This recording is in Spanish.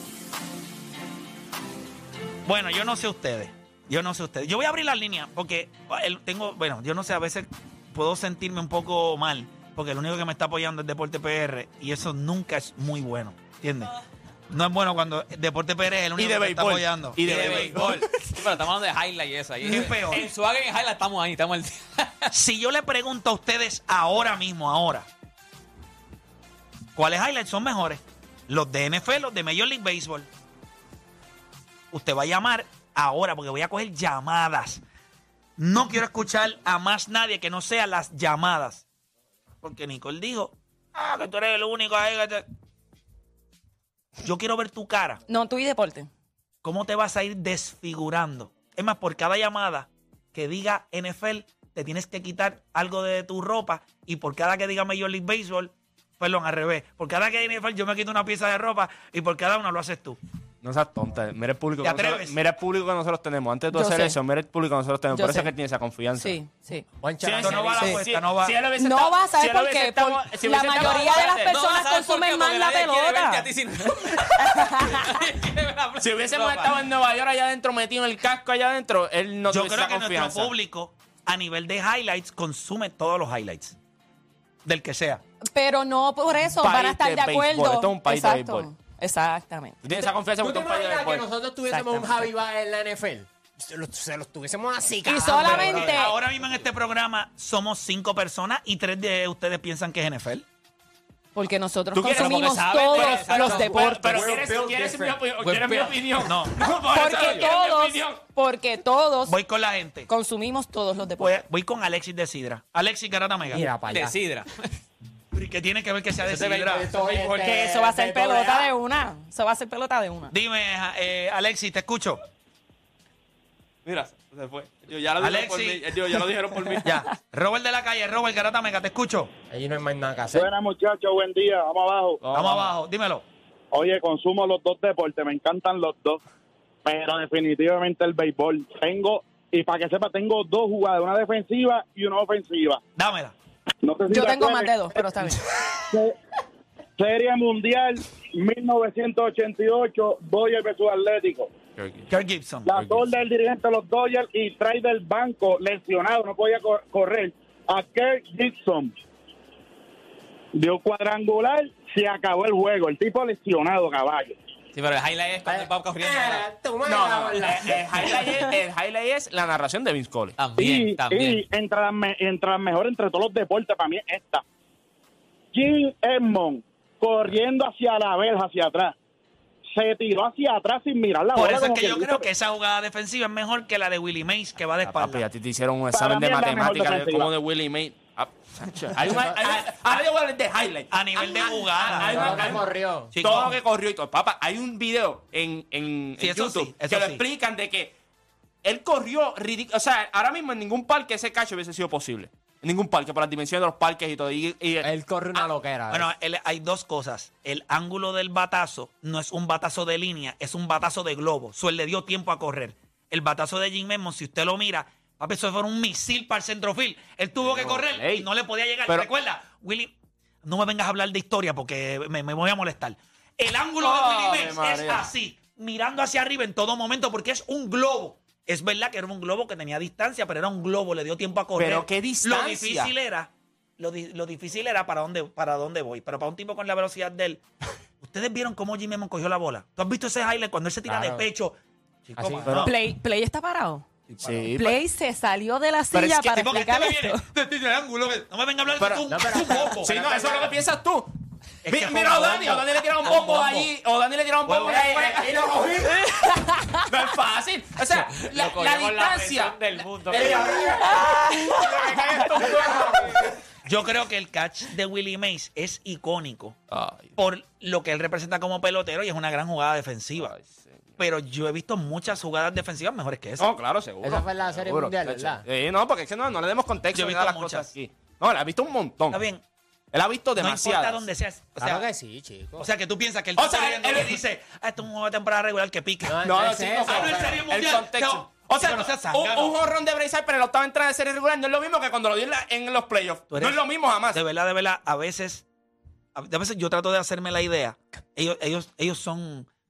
Bueno, yo no sé ustedes. Yo no sé ustedes. Yo voy a abrir las líneas porque ah, el- tengo, bueno, yo no sé, a veces puedo sentirme un poco mal porque el único que me está apoyando es Deporte PR y eso nunca es muy bueno, ¿entiendes? No es bueno cuando Deporte PR es el único de que me está béisbol. apoyando. Y Y de de béisbol. Sí, pero estamos hablando de highlight y eso. Ahí, Es peor. En Swagger y en highlight estamos ahí, estamos al día. Si yo le pregunto a ustedes ahora mismo, ahora, ¿cuáles highlights son mejores? Los de NFL, los de Major League Baseball. Usted va a llamar ahora porque voy a coger llamadas. No quiero escuchar a más nadie que no sea las llamadas. Porque Nicole dijo, ah, que tú eres el único ahí. que te-". Yo quiero ver tu cara. No, tú y deporte. ¿Cómo te vas a ir desfigurando? Es más, por cada llamada que diga NFL, te tienes que quitar algo de tu ropa. Y por cada que diga Major League Baseball, perdón, al revés. Por cada que diga NFL, yo me quito una pieza de ropa y por cada una lo haces tú. No seas tonta. Mira el público, ¿Te que nosotros, atreves? mira el público que nosotros tenemos. Antes de tú Yo hacer sé. eso, mira el público que nosotros tenemos. Yo Por eso sé. es que tienes esa confianza. Sí, sí. Esto no va a la sí. apuesta, no va. él hubiese No estado- vas a saber si él por hubiese qué, estado- por- si la hubiese estado- mayoría de las No, personas ¿sabes por consumen qué? más Porque la nadie quiere verte a pelota. ti sin- Nadie quiere ver la Si hubiésemos ropa. estado en Nueva York allá adentro, metido en el casco allá adentro, él no yo tuviese creo esa que confianza. nuestro público, a nivel de highlights, consume todos los highlights. Del que sea. Pero no por eso País van a estar de de acuerdo. béisbol. Esto es un país de Exacto. béisbol. Exactamente. Tú tienes esa confianza ¿Tú con te tu compañero imaginas de que pueblo. nosotros tuviésemos un Javi Exactamente. Baez en la NFL? Se los, se los tuviésemos así, Y caramba. solamente. Ahora mismo en este programa somos cinco personas y tres de ustedes piensan que es NFL. Porque nosotros Tú quieres, consumimos porque sabes, todos pero- pero- los deportes. Pero We're quieres, built quieres mi, different. opinión, We're quieres mi built- opinión. No. por eso porque quieres mi todos, opinión. porque todos Voy con la gente. consumimos todos los deportes. Voy, voy con Alexis de Sidra. Alexis Garata Mega. Mira para De allá. sidra. ¿Y ¿Qué tiene que ver que sea de Eso te ve- sidra? esto es Porque Que porque- eso va a ser de pelota doble A. de una. Eso va a ser pelota de una. Dime, eh, Alexis, te escucho. Mira, se fue. Yo ya lo dijeron por Alexis. mí. Yo ya lo dijeron por mí. Ya. Robert de la calle, Robert Garata Mega, te escucho. Allí no hay más nada que hacer. Buenas muchachos, buen día, vamos abajo. Vamos abajo, dímelo. Oye, consumo los dos deportes, me encantan los dos, pero definitivamente el béisbol. Tengo, y para que sepa, tengo dos jugadas, una defensiva y una ofensiva. Dámela. No sé si Yo te tengo más acuerdas, de dos, pero está bien. Serie Mundial 1988, Dodgers versus Atlético. Kirk Gibson. La torda del dirigente de los Dodgers y trae del banco lesionado, no podía cor- correr. A Kirk Gibson dio cuadrangular, se acabó el juego. El tipo lesionado, caballo. Sí, pero el highlight es cuando el papá corriendo. Eh. ¿verdad? Ah, tú me No, no, grabas el, la- el highlight es, el highlight es la narración de Vince Cole. También, y, también. y entre las me- entre las mejores entre todos los deportes para mí es esta. Jim Edmond corriendo hacia la verja, hacia atrás. Se tiró hacia atrás sin mirar la Por bola, eso es como que yo dice, creo que esa jugada defensiva es mejor que la de Willie Mays, que va de Ah, Papi, a espalda. ti te hicieron un Para examen mí de es la mejor matemáticas de- defensiva. como de Willie May. Ah, chacho. Hay un- hay un- Ahora yo voy a hablar de highlight. A nivel de Ah, jugada. ah, Todo lo que corrió. Chico. Todo lo que corrió y todo. Papá, hay un video en, en, Sí, en eso YouTube sí, eso que lo sí. explican de que él corrió ridículo. O sea, ahora mismo en ningún parque ese cacho hubiese sido posible. En ningún parque, por las dimensiones de los parques y todo. Y, y- Él corre Ah, una loquera. eh. Bueno, el- hay dos cosas. El ángulo del batazo no es un batazo de línea, es un batazo de globo. Eso él le dio tiempo a correr. El batazo de Jim Edmonds, si usted lo mira, papi, eso fue un misil para el centrofield. Él tuvo que correr ey. y no le podía llegar. Pero- Recuerda, Willy, no me vengas a hablar de historia porque me, me voy a molestar. El ángulo de Ave Willy Mays es María. así, mirando hacia arriba en todo momento porque es un globo. Es verdad que era un globo que tenía distancia, pero era un globo, le dio tiempo a correr. Pero, ¿qué Lo distancia? difícil difícil era, lo, di- lo difícil era para dónde, para dónde voy. Pero para un tipo con la velocidad de él, ustedes vieron cómo Jimmy Edmond cogió la bola. ¿Tú has visto ese highlight cuando él se tira Claro. de pecho? Chico, Así, mano. pero- Play, Play está parado. sí, pues, pues. Play se salió de la Pero silla para tipo, que este explicar me esto. viene desde el ángulo, que- no me venga a hablar Pero- de un, no, un bombo. Sí, no, eso es lo que piensas tú. Es Mi- que fue mira a un Dani, bombo. o Dani le tiraron un Fue un bombo bombo. allí, o Dani le tiraron un bombo Fue- ahí, ahí lo cogí. No es fácil. O sea, la, cogió la con la distancia. presión del mundo. Yo creo que el catch de Willie Mays es icónico por lo que él representa como pelotero y es una gran jugada defensiva. Pero yo he visto muchas jugadas defensivas mejores que esa. No, claro, seguro. Esa fue la Serie Mundial, ¿verdad? Eh, no, porque es que no, no le demos contexto Yo he ni visto nada a las muchas. cosas aquí. No, él ha visto un montón. Está bien. Él ha visto No importa demasiadas. dónde seas. O sea, Claro que sí, chico. o sea, que tú piensas que él O está sea, viendo él- que él- dice, ah, esto es un juego de temporada regular que pica. No, No, no, es sí, eso. Ah, no, en serie mundial. El contexto. No. O sea, Chico, no seas un, zángano. un jorrón de Brayside, pero en la octava entrada de serie regular no es lo mismo que cuando lo dio en, la- en los playoffs. Tú No eres- es lo mismo jamás. De verdad, de verdad, a veces, a a veces yo trato de hacerme la idea. Ellos, ellos, ellos son,